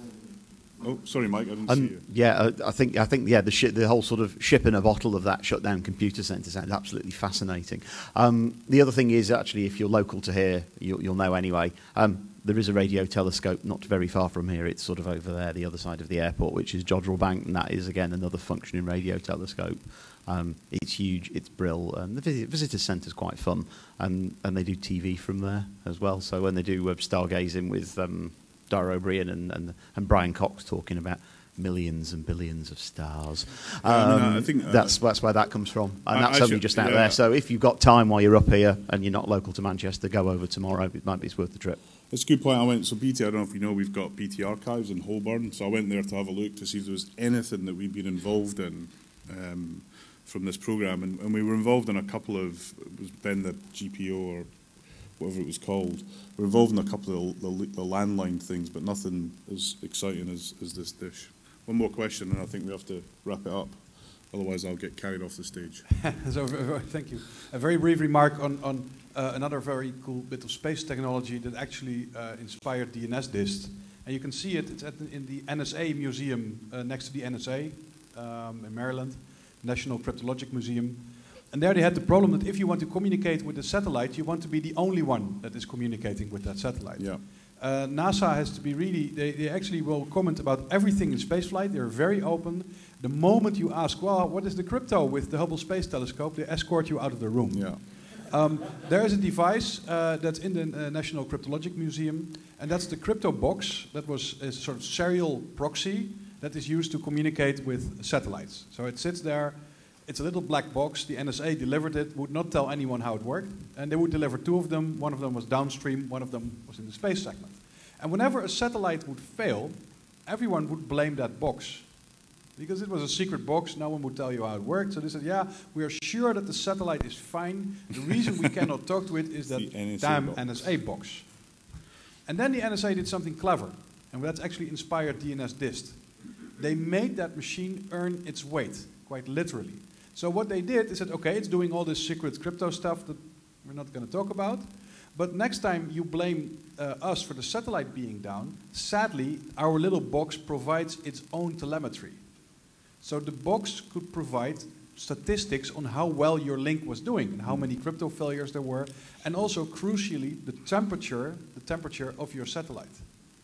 Oh, sorry, Mike, I didn't see Um, you. yeah, uh, I think I think yeah, the shi the whole sort of ship in a bottle of that shut down computer centre sounds absolutely fascinating. Um, the other thing is actually, if you're local to here, you'll, you'll know anyway. Um, there is a radio telescope not very far from here. It's sort of over there, the other side of the airport, which is Jodrell Bank, and that is again another functioning radio telescope. Um, it's huge, it's brill, and the visit, visitor centre is quite fun, and, and they do TV from there as well. So when they do uh, stargazing with um, Dara Ó Briain and, and, and Brian Cox talking about millions and billions of stars. Yeah, I mean, I- Um, I think, uh, that's that's where that comes from, and I- that's I only should- just out yeah. there. So if you've got time while you're up here and you're not local to Manchester, go over tomorrow. It might be it's worth the trip. That's a good point. I went so BT. I don't know if you know we've got BT archives in Holborn, so I went there to have a look to see if there was anything that we've been involved in um, from this program, and, and we were involved in a couple of it was Ben the GPO or whatever it was called. We're involved in a couple of the, the, the landline things, but nothing as exciting as, as this dish. One more question, and I think we have to wrap it up. Otherwise, I'll get carried off the stage. so, thank you. A very brief remark on, on uh, another very cool bit of space technology that actually uh, inspired dnsdist. And you can see it, it's at the, in the NSA museum uh, next to the NSA um, in Maryland, National Cryptologic Museum. And there they had the problem that if you want to communicate with a satellite, you want to be the only one that is communicating with that satellite. Yeah. Uh, NASA has to be really, they, they actually will comment about everything in spaceflight. They're very open. The moment you ask, well, what is the crypto with the Hubble Space Telescope, they escort you out of the room. Yeah. Um, there is a device uh, that's in the uh, National Cryptologic Museum, and that's the crypto box that was a sort of serial proxy that is used to communicate with satellites. So it sits there. It's a little black box. The NSA delivered it, would not tell anyone how it worked, and they would deliver two of them. One of them was downstream, one of them was in the space segment. And whenever a satellite would fail, everyone would blame that box because it was a secret box, no one would tell you how it worked. So they said, yeah, we are sure that the satellite is fine. The reason we cannot talk to it is that NSA damn box. NSA box. And then the NSA did something clever, and that's actually inspired dnsdist. They made that machine earn its weight, quite literally. So what they did is said, okay, it's doing all this secret crypto stuff that we're not going to talk about. But next time you blame uh, us for the satellite being down, sadly, our little box provides its own telemetry. So the box could provide statistics on how well your link was doing and how many crypto failures there were, and also crucially the temperature, the temperature of your satellite.